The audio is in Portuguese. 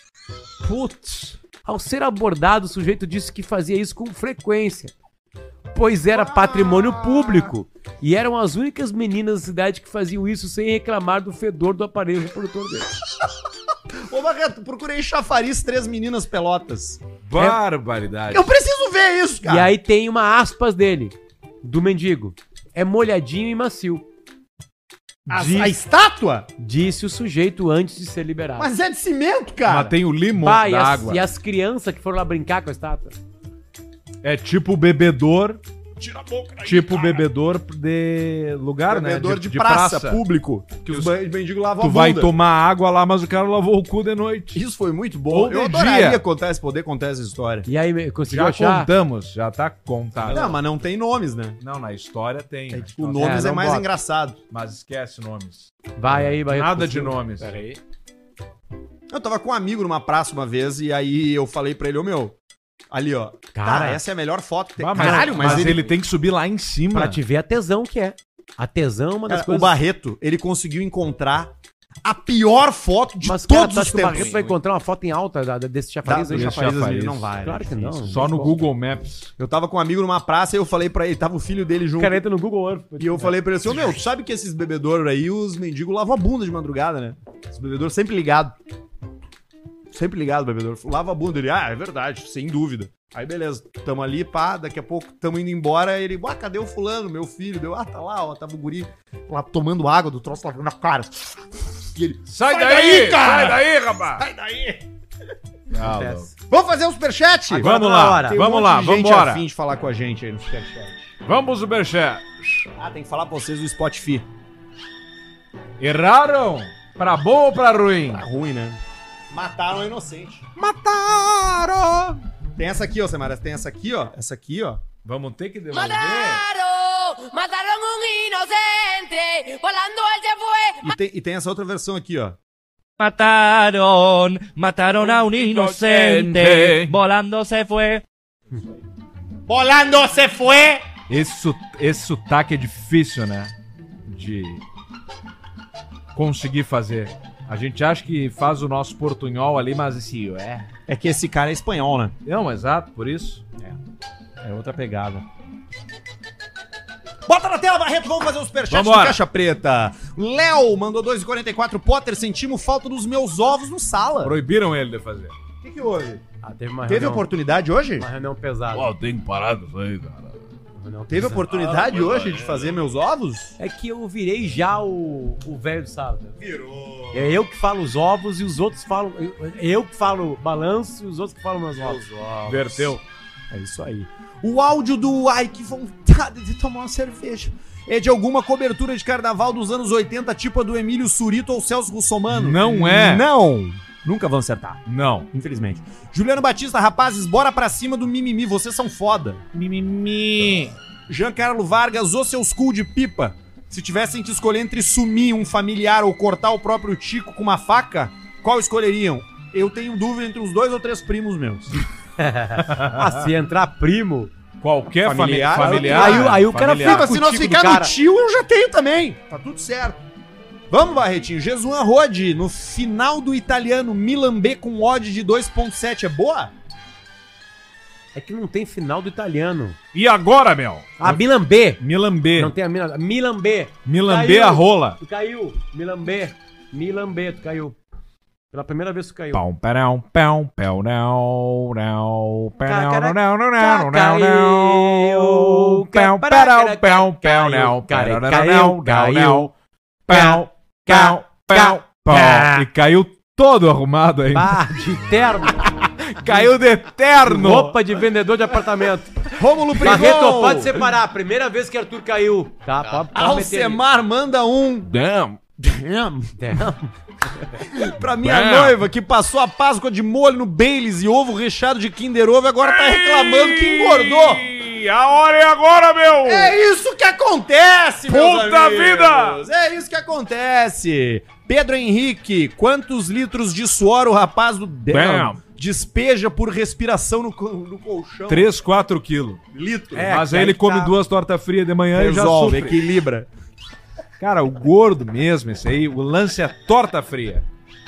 Putz. Ao ser abordado, o sujeito disse que fazia isso com frequência, pois era patrimônio público e eram as únicas meninas da cidade que faziam isso sem reclamar do fedor do aparelho reprodutor dele. Ô, Barreto, procurei chafariz três meninas pelotas. Barbaridade. Eu preciso ver isso, cara. E aí tem uma aspas dele, do mendigo. É molhadinho e macio, a, a estátua? disse o sujeito antes de ser liberado. Mas é de cimento, cara. Mas tem o limão Pai, é da as, água. e as crianças que foram lá brincar com a estátua? É tipo o bebedor Tira a boca daí, Tipo cara. bebedor de lugar, Bebedor né? de, praça, público. Que os os- mendigos lavam Tu vai bunda. tomar água lá, mas o cara lavou o cu de noite. Isso foi muito bom. Ou Eu de adoraria dia. contar esse poder, contar essa história. E aí, me- conseguiu Já achar? contamos, já tá contado. Não, mas não tem nomes, né? Não, na história tem. É, né? tipo, Nós- nomes é, não mais bota. engraçado. Mas esquece nomes. Vai aí, vai. Nada de nomes. Peraí. Eu tava com um amigo numa praça uma vez e aí eu falei pra ele, ô meu, ali ó, cara, Cara, essa é a melhor foto que tem. Ah, mas, Caralho, mas, ele... tem que subir lá em cima. pra te ver a tesão que é. A tesão é uma das Cara, O coisas... Barreto, ele conseguiu encontrar a pior foto de Mas, cara, todos tu acha os que o tempos. Barreto vai encontrar uma foto em alta da- da- desse Tá, chafariz do aí? assim, Esse chafariz, chafariz. não vai. Claro que não. né? Só no Google Maps. Eu tava com um amigo numa praça e eu falei pra ele, tava o filho dele junto. Cara, entra no Google Earth. E eu falei pra ele assim, ô meu, tu sabe que esses bebedouros aí, os mendigos lavam a bunda de madrugada, né? Os bebedouros sempre ligado. Sempre ligado, bebedor. Lava a bunda. Ele, ah, é verdade, sem dúvida. Aí beleza, tamo ali, pá, daqui a pouco tamo indo embora. Ele, ah, cadê o fulano, meu filho? Deu, ah, tá lá, ó, tava o guri lá tomando água do troço, lavando a cara. E ele, Sai, daí, cara! Tá Sai daí, rapaz! sai daí! Acontece. Vamos fazer um superchat? Agora Vamos tá na lá, hora. Tem um vamos monte lá, de gente vambora. afim de falar com a gente aí no superchat. Vamos, Superchat. Ah, tem que falar pra vocês do Spotify. Erraram? Pra bom ou pra ruim? Tá ruim, né? Mataram a inocente. Mataram! Tem essa aqui, ó, Samara. Tem essa aqui, ó. Essa aqui, ó. Vamos ter que devolver? Mataron, mataron un inocente, volando él se fue. E tem, e tem essa outra versão aqui, ó. Mataron, mataron a un inocente, volando se fue. Bolando se foi! Esse, su- esse sotaque é difícil, né? De conseguir fazer. A gente acha que faz o nosso portunhol ali, mas esse é. É que esse cara é espanhol, né? Não, exato, por isso. É outra pegada. Bota na tela, Barreto, vamos fazer um superchat do Vambora. Caixa Preta. Léo mandou 2,44. Potter, sentimos falta dos meus ovos no sala. Proibiram ele de fazer. O que, que houve? Ah, teve uma Teve reunião, oportunidade hoje? uma reunião pesada. tem que parar disso aí, cara. Uma reunião Teve pesada. oportunidade hoje de fazer meus ovos? É que eu virei já o, o velho do sábado. Virou. É eu que falo os ovos e os outros falam. Eu, eu que falo balanço e os outros que falam meus ovos. Verteu. É isso aí. O áudio do Ai, que vontade de tomar uma cerveja. É de alguma cobertura de carnaval dos anos 80, tipo a do Emílio Surito ou Celso Russomano? Não é. Não. Nunca vão acertar, Não. infelizmente. Juliano Batista, rapazes, bora pra cima do mimimi, vocês são foda. Mimimi. Giancarlo Vargas, ou seus cu de pipa. Se tivessem que escolher entre sumir um familiar ou cortar o próprio Tico com uma faca, qual escolheriam? Eu tenho dúvida entre os dois ou três primos meus. Ah, se entrar primo. Qualquer Familiar? familiar. Aí o- aí o cara familiar. fica- Fica, se nós Contigo do ficar no cara. tio, eu já tenho também. Tá tudo certo. Vamos, Barretinho. Jesuan Rodi, no final do italiano, Milan B com odd de 2.7 é boa? É que não tem final do italiano. E agora, meu? Ah, Milan B. Milan Não B. tem a Milan. Milan B. Milan B Caiu. a rola. Tu caiu. Milan B. Milan B, tu caiu. Pela primeira vez tu caiu. Pão, perão, pão, pão, não, não, perão, Cacaraca- não, não, não, não, não, não, pão, perão, cacaraca- pão, pão, não, caiu, perão, não, caiu, não, não, não, pão, ca- pão, pão, ca- pão. E caiu todo arrumado aí. Pá, de terno. Caiu de terno. Roupa de vendedor de apartamento. Rômulo Barreto, Prigon. pode separar. Primeira vez que Arthur caiu. Tá, pode, pode meter ali. Alcemar manda um Damn. Damn. pra minha Bam. noiva que passou a Páscoa de molho no Baileys e ovo recheado de Kinder Ovo e agora tá reclamando que engordou. E a hora é agora, meu. É isso que acontece, Puta vida! É isso que acontece! Pedro Henrique, quantos litros de suor o rapaz do Damn, Damn. despeja por respiração no, co- no colchão? É, 3, 4 quilos. litros. É, Mas aí ele come duas tortas frias de manhã e tá já Resolve, sofre. equilibra. Cara, o gordo mesmo, esse aí, o lance é torta fria.